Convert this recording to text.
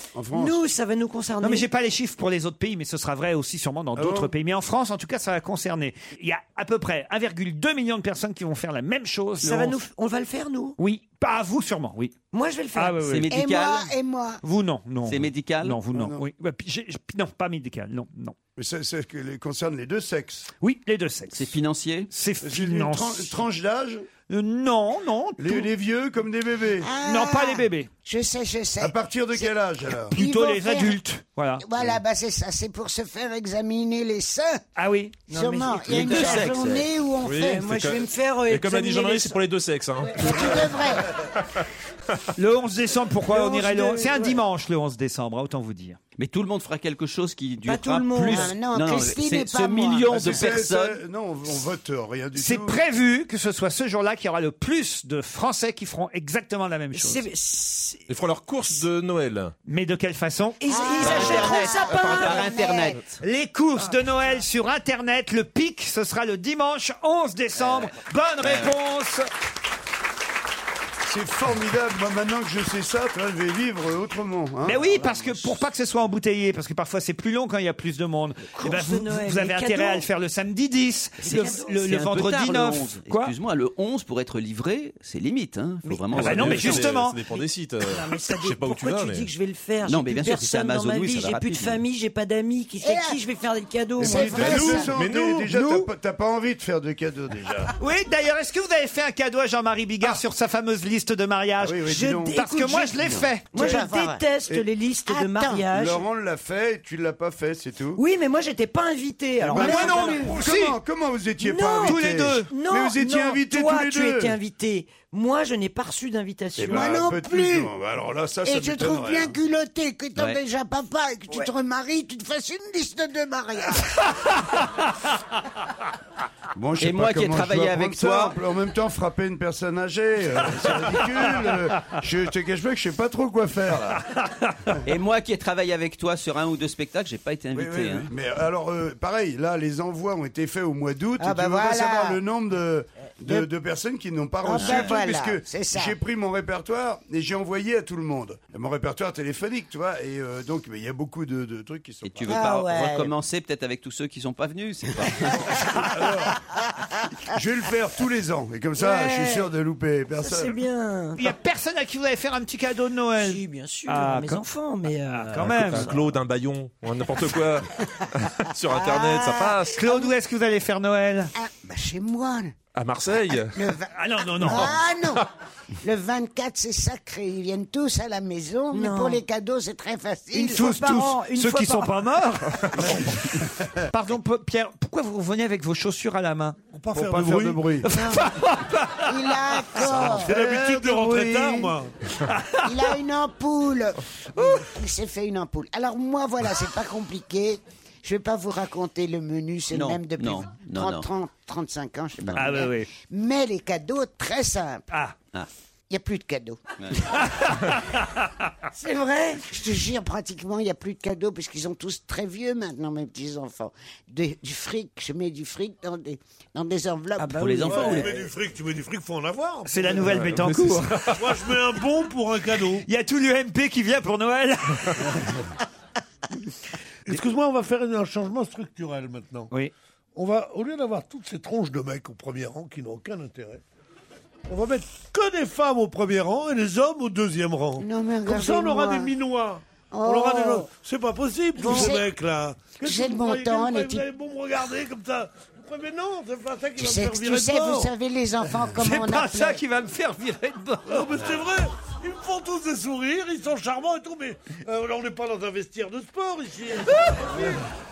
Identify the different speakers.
Speaker 1: En
Speaker 2: France.
Speaker 3: Nous, ça va nous concerner.
Speaker 2: Non, mais j'ai pas les chiffres pour les autres pays, mais ce sera vrai aussi sûrement dans
Speaker 3: Oh.
Speaker 2: d'autres pays. Mais en France, en tout cas, ça va concerner. Il y a à peu près 1,2 million de personnes qui vont faire la même chose.
Speaker 3: Ça
Speaker 2: le
Speaker 3: va
Speaker 2: 11.
Speaker 3: nous, f- on va le faire, nous
Speaker 2: Oui, pas à vous sûrement, oui.
Speaker 3: Moi, je vais le faire.
Speaker 2: Ah, oui, oui.
Speaker 4: Et moi, et moi.
Speaker 2: Vous non, non.
Speaker 5: C'est médical
Speaker 2: Non, vous non.
Speaker 1: Non, non.
Speaker 2: Oui. Ouais, puis j'ai- j'ai- non, pas médical, non, non.
Speaker 1: Mais ça, ça que les- concerne les deux sexes.
Speaker 2: Oui, les deux sexes.
Speaker 5: C'est financier
Speaker 2: C'est
Speaker 1: Une
Speaker 2: financier.
Speaker 1: tran- tranche d'âge
Speaker 2: Euh, non, non. Ah,
Speaker 1: les, les vieux comme des bébés.
Speaker 2: Non, pas les bébés.
Speaker 4: Je sais, je sais.
Speaker 1: À partir de quel âge alors
Speaker 4: Ils
Speaker 2: Plutôt
Speaker 4: vont
Speaker 2: les
Speaker 4: faire-
Speaker 2: adultes. Voilà.
Speaker 4: Voilà, bah c'est ça, c'est pour se faire examiner les seins.
Speaker 2: Ah oui.
Speaker 4: Sûrement. Il y a une journée où on fait.
Speaker 3: moi, je vais me faire, euh,
Speaker 6: Et comme l'a dit
Speaker 3: examiner
Speaker 6: Jean-Marie,
Speaker 3: les-
Speaker 6: c'est pour les deux sexes. hein.
Speaker 4: Tu devrais.
Speaker 2: Le 11 décembre, pourquoi
Speaker 3: Le
Speaker 2: on irait
Speaker 3: 11
Speaker 2: le
Speaker 3: de-
Speaker 2: 11 C'est un
Speaker 3: ouais.
Speaker 2: dimanche le 11 décembre, hein, autant vous dire.
Speaker 5: Mais tout le monde fera quelque chose qui durera
Speaker 3: Pas tout le monde.
Speaker 5: plus.
Speaker 3: Ah,
Speaker 4: non, Christine
Speaker 5: c'est
Speaker 4: et pas
Speaker 5: ce
Speaker 4: moi.
Speaker 5: million
Speaker 1: Ah,
Speaker 5: de
Speaker 1: c'est- c'est-
Speaker 5: personnes.
Speaker 1: c'est- Non, on, on vote euh, rien du
Speaker 2: C'est
Speaker 1: tout.
Speaker 2: prévu que ce soit ce jour-là qu'il y aura le plus de Français qui feront exactement la même chose.
Speaker 3: C'est- c'est-
Speaker 6: Ils feront leur course de Noël.
Speaker 2: Mais de quelle façon
Speaker 3: Ils, ils achèteront le sapin.
Speaker 5: Par Internet.
Speaker 2: Les courses
Speaker 5: Ah,
Speaker 2: de Noël sur Internet, le pic, ce sera le dimanche 11 décembre.
Speaker 5: Euh,
Speaker 2: Bonne réponse
Speaker 5: Hein
Speaker 1: C'est formidable. Moi, maintenant que je sais ça, tu vois, je vais vivre euh, autrement. hein.
Speaker 2: Mais
Speaker 5: Ah,
Speaker 2: oui, parce que pour pas que ce soit embouteillé, parce que parfois c'est plus long quand il y a plus de monde. Eh ben,
Speaker 3: de
Speaker 2: vous,
Speaker 3: Noël,
Speaker 2: vous avez
Speaker 3: les
Speaker 2: intérêt
Speaker 3: cadeaux.
Speaker 2: à le faire le samedi 10,
Speaker 5: C'est-
Speaker 2: le,
Speaker 5: c'est
Speaker 2: le- le
Speaker 5: un peu
Speaker 2: vendredi
Speaker 5: tard, le
Speaker 2: 9.
Speaker 5: 11.
Speaker 2: Quoi
Speaker 5: Excuse-moi, le 11 pour être livré, c'est limite. Hein. Faut vraiment.
Speaker 2: Ah bah
Speaker 5: avoir
Speaker 2: non,
Speaker 5: du
Speaker 2: mais
Speaker 5: temps.
Speaker 2: justement.
Speaker 6: Ça dépend des sites. euh.
Speaker 3: Non, mais ça
Speaker 6: Je sais pas où tu
Speaker 3: Pourquoi
Speaker 6: vas,
Speaker 3: tu
Speaker 6: mais.
Speaker 3: dis que je vais le faire
Speaker 5: Non,
Speaker 3: J'ai
Speaker 5: mais
Speaker 3: plus
Speaker 5: bien sûr, si c'est
Speaker 3: personne dans
Speaker 5: Amazon,
Speaker 3: ma
Speaker 5: oui, ça
Speaker 3: vie,
Speaker 5: va
Speaker 3: j'ai plus de
Speaker 5: rapide, mais-
Speaker 3: famille, j'ai pas d'amis. Qui,
Speaker 4: Et
Speaker 3: à
Speaker 4: là-
Speaker 3: qui je vais faire des cadeaux
Speaker 4: C'est
Speaker 3: moi
Speaker 4: vrai,
Speaker 1: Mais nous,
Speaker 4: ça.
Speaker 1: ça,
Speaker 6: Mais
Speaker 1: t'es-
Speaker 6: nous,
Speaker 1: déjà,
Speaker 6: nous-
Speaker 1: t'as pas- t'as pas envie de faire de cadeaux déjà.
Speaker 2: Oui, d'ailleurs, est-ce que vous avez fait un cadeau à Jean-Marie Bigard sur sa fameuse liste de mariage
Speaker 1: Ah oui, oui, dis
Speaker 3: Je
Speaker 1: donc.
Speaker 3: dé-
Speaker 2: Parce que
Speaker 3: Écoute,
Speaker 2: moi,
Speaker 3: j'ai-
Speaker 2: je l'ai fait.
Speaker 3: Moi,
Speaker 4: Tu vas voir,
Speaker 3: je déteste
Speaker 1: ouais.
Speaker 3: les listes de
Speaker 4: Attends.
Speaker 3: mariage.
Speaker 1: Laurent l'a fait, et tu l'as pas fait, c'est tout.
Speaker 3: Oui, mais moi, j'étais pas invité. Alors,
Speaker 1: Bah,
Speaker 3: moi,
Speaker 1: non,
Speaker 3: je-
Speaker 1: Comment,
Speaker 2: Si.
Speaker 1: comment vous étiez
Speaker 3: Non,
Speaker 1: pas invités
Speaker 2: tous les deux.
Speaker 3: Non,
Speaker 1: Mais vous étiez
Speaker 3: non,
Speaker 1: invités
Speaker 3: toi,
Speaker 1: tous les
Speaker 3: tu
Speaker 1: deux.
Speaker 3: étais invité. Moi, je n'ai pas reçu d'invitation.
Speaker 1: Eh ben,
Speaker 4: Moi non
Speaker 1: peut-être
Speaker 4: plus.
Speaker 1: non. Bah, Alors là, ça, ça
Speaker 4: Et je trouve
Speaker 1: m'étonnerait,
Speaker 4: bien
Speaker 1: hein.
Speaker 4: culotté que t'en
Speaker 5: Ouais.
Speaker 4: déjà papa et que tu te remaries, tu te fasses une liste de mariage.
Speaker 1: Bon, je sais
Speaker 5: Et
Speaker 1: pas
Speaker 5: moi qui ai
Speaker 1: comment je
Speaker 5: travaillé
Speaker 1: dois
Speaker 5: avec
Speaker 1: prendre ça.
Speaker 5: toi.
Speaker 1: En même temps, frapper une personne âgée, euh, c'est ridicule. euh, je te cache pas que je sais pas trop quoi faire. là.
Speaker 5: Et moi qui ai travaillé avec toi sur un ou deux spectacles, j'ai pas été
Speaker 1: Oui,
Speaker 5: invité.
Speaker 1: oui,
Speaker 5: hein.
Speaker 1: oui. Mais alors, euh, pareil, là, les envois ont été faits au mois d'août.
Speaker 4: Ah,
Speaker 1: et
Speaker 4: bah
Speaker 1: tu veux pas
Speaker 4: voilà.
Speaker 1: savoir le nombre de, de,
Speaker 4: De-
Speaker 1: de personnes qui n'ont pas
Speaker 4: Ah,
Speaker 1: reçu.
Speaker 4: bah
Speaker 1: le truc,
Speaker 4: voilà, c'est ça.
Speaker 1: puisque j'ai pris mon répertoire et j'ai envoyé à tout le monde. Mon répertoire téléphonique, tu vois. Et euh, donc, mais il y a beaucoup de, de trucs qui sont.
Speaker 5: Et
Speaker 1: pas-
Speaker 5: tu veux
Speaker 4: Ah
Speaker 5: pas
Speaker 4: ouais.
Speaker 5: recommencer peut-être avec tous ceux qui sont pas venus c'est pas...
Speaker 1: Je vais le faire tous les ans. Et comme ça,
Speaker 3: Ouais.
Speaker 1: je suis sûr de louper
Speaker 3: Ça, c'est
Speaker 1: personne.
Speaker 3: bien.
Speaker 2: Il y a personne à qui vous allez faire un petit cadeau de Noël.
Speaker 3: Si, bien sûr,
Speaker 2: Ah,
Speaker 3: à mes
Speaker 2: quand-
Speaker 3: enfants, mais. euh,
Speaker 2: Ah, quand
Speaker 6: Un
Speaker 2: même.
Speaker 6: un Claude, un baillon, ou un n'importe quoi sur internet, ça passe.
Speaker 7: Ah.
Speaker 2: Claude, où est-ce que vous allez faire Noël
Speaker 4: Ah, bah, je chez moi. là.
Speaker 6: À Marseille
Speaker 2: Ah non, non, non.
Speaker 4: Ah non Le 24, c'est sacré. Ils viennent tous à la maison, mais
Speaker 2: Non.
Speaker 4: pour les cadeaux, c'est très facile.
Speaker 2: morts. Pardon, P- Pierre, pourquoi vous revenez avec vos chaussures à la main
Speaker 7: pas Pour faire pas de faire bruit. de bruit.
Speaker 4: Il a encore.
Speaker 2: J'ai l'habitude de rentrer
Speaker 4: Oui.
Speaker 2: tard, moi.
Speaker 4: Il a une ampoule. Il s'est fait une ampoule. Alors moi, voilà, c'est pas compliqué. Je vais pas vous raconter le menu, c'est le
Speaker 5: Non,
Speaker 4: même depuis
Speaker 5: non,
Speaker 4: 30,
Speaker 5: non, non.
Speaker 4: 30, 35 ans, je sais pas.
Speaker 5: Ah,
Speaker 4: combien.
Speaker 5: bah oui.
Speaker 4: Mais les cadeaux, très simples.
Speaker 2: Ah.
Speaker 5: Ah.
Speaker 4: Il n'y a plus de cadeaux.
Speaker 5: Ouais.
Speaker 4: C'est vrai Je te jure, pratiquement, il n'y a plus de cadeaux, parce qu'ils sont tous très vieux maintenant, mes petits-enfants. Des- Du fric, je mets du fric dans des, dans des enveloppes.
Speaker 7: bah Ouais, Ah, Tu mets du fric, tu mets du fric, faut en avoir.
Speaker 2: C'est la nouvelle Bettencourt.
Speaker 7: Bétancourt. Moi, je mets un bon pour un cadeau.
Speaker 2: Il y a tout l'UMP qui vient pour Noël.
Speaker 7: Excuse-moi, on va faire un changement structurel maintenant.
Speaker 2: Oui.
Speaker 7: On va, au lieu d'avoir toutes ces tronches de mecs au premier rang qui n'ont aucun intérêt, on va mettre que des femmes au premier rang et les hommes au deuxième rang. Comme ça, on aura des
Speaker 4: regardez-moi.
Speaker 7: minois.
Speaker 4: Oh.
Speaker 7: On aura des gens- C'est pas possible,
Speaker 4: Vous
Speaker 7: tous ces
Speaker 4: savez-
Speaker 7: mecs-là. Qu'est-ce
Speaker 4: j'ai
Speaker 7: que
Speaker 4: le
Speaker 7: vous croyez que
Speaker 4: menton,
Speaker 7: vous
Speaker 4: les
Speaker 7: croyez-
Speaker 4: petits-
Speaker 7: Vous allez bon me regarder comme ça. Vous croyez, Mais non, c'est pas ça qui
Speaker 4: Tu
Speaker 7: va me
Speaker 4: sais,
Speaker 7: faire virer
Speaker 4: tu
Speaker 7: de
Speaker 4: sais, vous
Speaker 7: bord.
Speaker 4: savez les enfants comment on appelait.
Speaker 2: qui va me faire virer de bord.
Speaker 7: Non, mais c'est vrai. Ils me font tous des sourires, ils sont charmants et tout, mais euh, là, on n'est pas dans un vestiaire de sport ici.